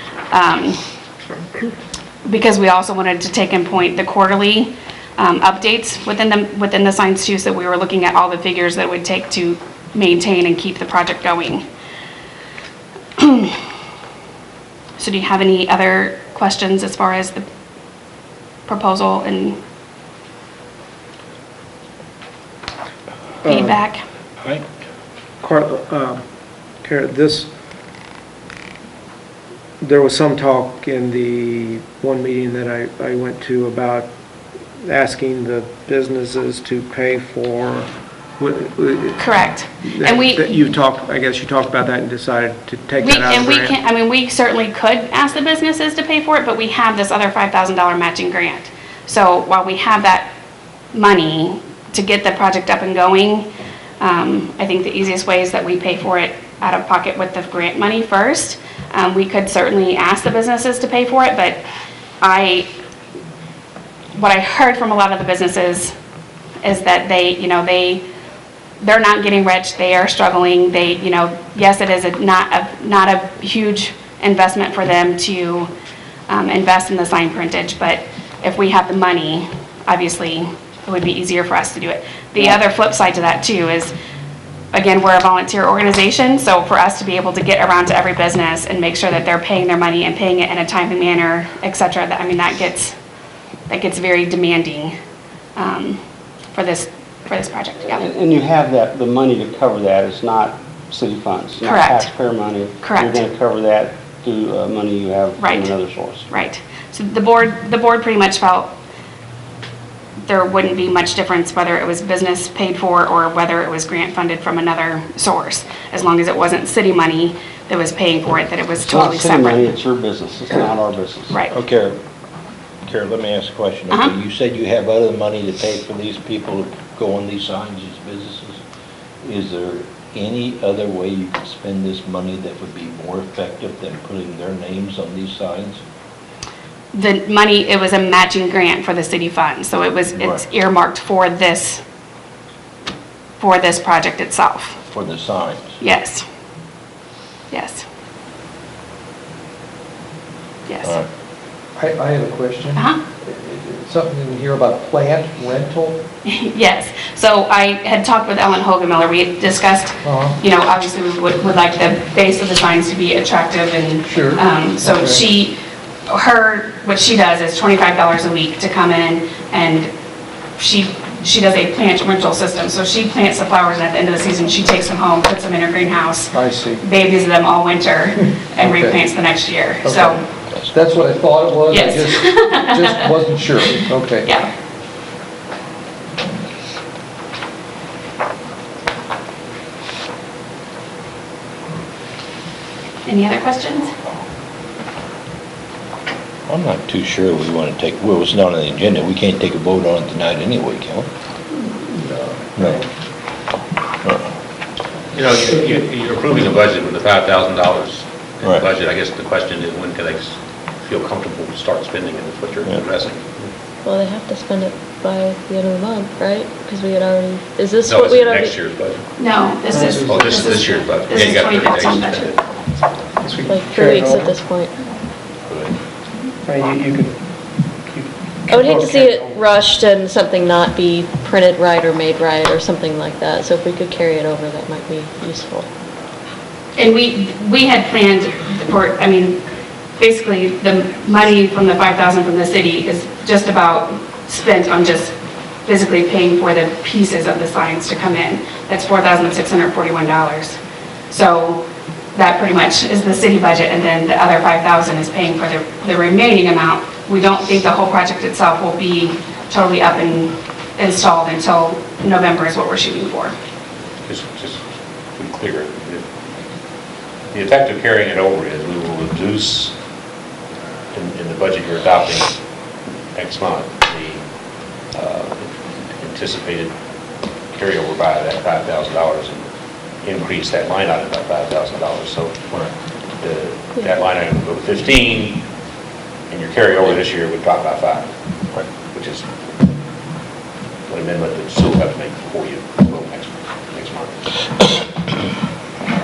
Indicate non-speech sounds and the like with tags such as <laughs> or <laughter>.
Um, Because we also wanted to take in point the quarterly um, updates within the, within the science too, so we were looking at all the figures that it would take to maintain and keep the project going. <clears throat> So do you have any other questions as far as the proposal and Um, feedback? Right. Carla, um, Kara, this, there was some talk in the one meeting that I, I went to about asking the businesses to pay for, what- what- Correct. And we, that you talked, I guess you talked about that and decided to take we, that out of and we grant. can, I mean, we certainly could ask the businesses to pay for it, but we have this other $5,000 matching grant. So while we have that money to get the project up and going, um, I think the easiest way is that we pay for it out of pocket with the grant money first. Um, We could certainly ask the businesses to pay for it, but I, what I heard from a lot of the businesses is that they, you know, they, they're not getting rich, they are struggling, they, you know, yes, it is a, not a, not a huge investment for them to um, invest in the sign printage, but if we have the money, obviously, it would be easier for us to do it. The other flip side to that too is, again, we're a volunteer organization, so for us to be able to get around to every business and make sure that they're paying their money and paying it in a timely manner, et cetera, that, I mean, that gets, that gets very demanding um, for this, for this project, yeah. And and you have that, the money to cover that, it's not city funds. not Correct. taxpayer money. Correct. You're going to cover that through uh, money you have from Right. another source. Right. So the board, the board pretty much felt there wouldn't be much difference whether it was business paid for or whether it was grant funded from another source, as long as it wasn't city money that was paying for it, that it was It's not totally city money, separate. it's your business, it's not our business. Right. Okay, Kara, Oh, let me ask a question. Okay, Uh-huh. You said you have other money to pay for these people to go on these signs, these businesses. Is there any other way you could spend this money that would be more effective than putting their names on these signs? The money, it was a matching grant for the city fund, so it was, it's Right. earmarked for this, for this project itself. For the signs? Yes. Yes. All right. Yes. I, I have a question. Uh-huh. Something in here about plant rental? <laughs> Yes, so I had talked with Ellen Hogemiller, we had discussed, Uh-huh. you know, obviously we would, would like the base of the signs to be attractive and. Sure. um, So Okay. she, her, what she does is twenty-five dollars a week to come in and she, she does a plant rental system. So she plants the flowers and at the end of the season, she takes them home, puts them in her greenhouse, I see. babies them all winter and Uh-huh. <laughs> Okay. replants the next year. So, That's what I thought it was? I Yes. just- Just wasn't sure. Okay. <laughs> yeah. Any other questions? I'm not too sure we want to take, well, it's not on the agenda. We can't take a vote on it tonight anyway, can we? No. Uh-uh. You know, you- you- you're approving a budget with the $5,000 in the Right. budget. I guess the question is, when can they s- feel comfortable to start spending, and that's what you're Yeah. addressing. Well, they have to spend it by the end of the month, right? Because we had already, is this No, what we this is had already? next year's budget. No, this is. Oh, this is this year's budget. This Yeah, you is got 30 days 20,000 to budget. spend it. Like three weeks at this point. Right, you- you could- you- I would hate to see it rushed and something not be printed right or made right or something like that. So if we could carry it over, that might be useful. And we, we had planned for, I mean, basically, the money from the 5,000 from the city is just about spent on just physically paying for the pieces of the signs to come in. That's $4,641. So that pretty much is the city budget, and then the other 5,000 is paying for the, the remaining amount. We don't think the whole project itself will be totally up and installed until November is what we're shooting for. Just, just to be clear, the effect of carrying it over is we will reduce in, in the budget you're adopting next month, the uh, anticipated carryover by that five thousand dollars and increase that line item by five thousand dollars. So the, that line item would go to fifteen, and your carryover this year would drop by five, which is an amendment that you still have to make before you vote next, next month.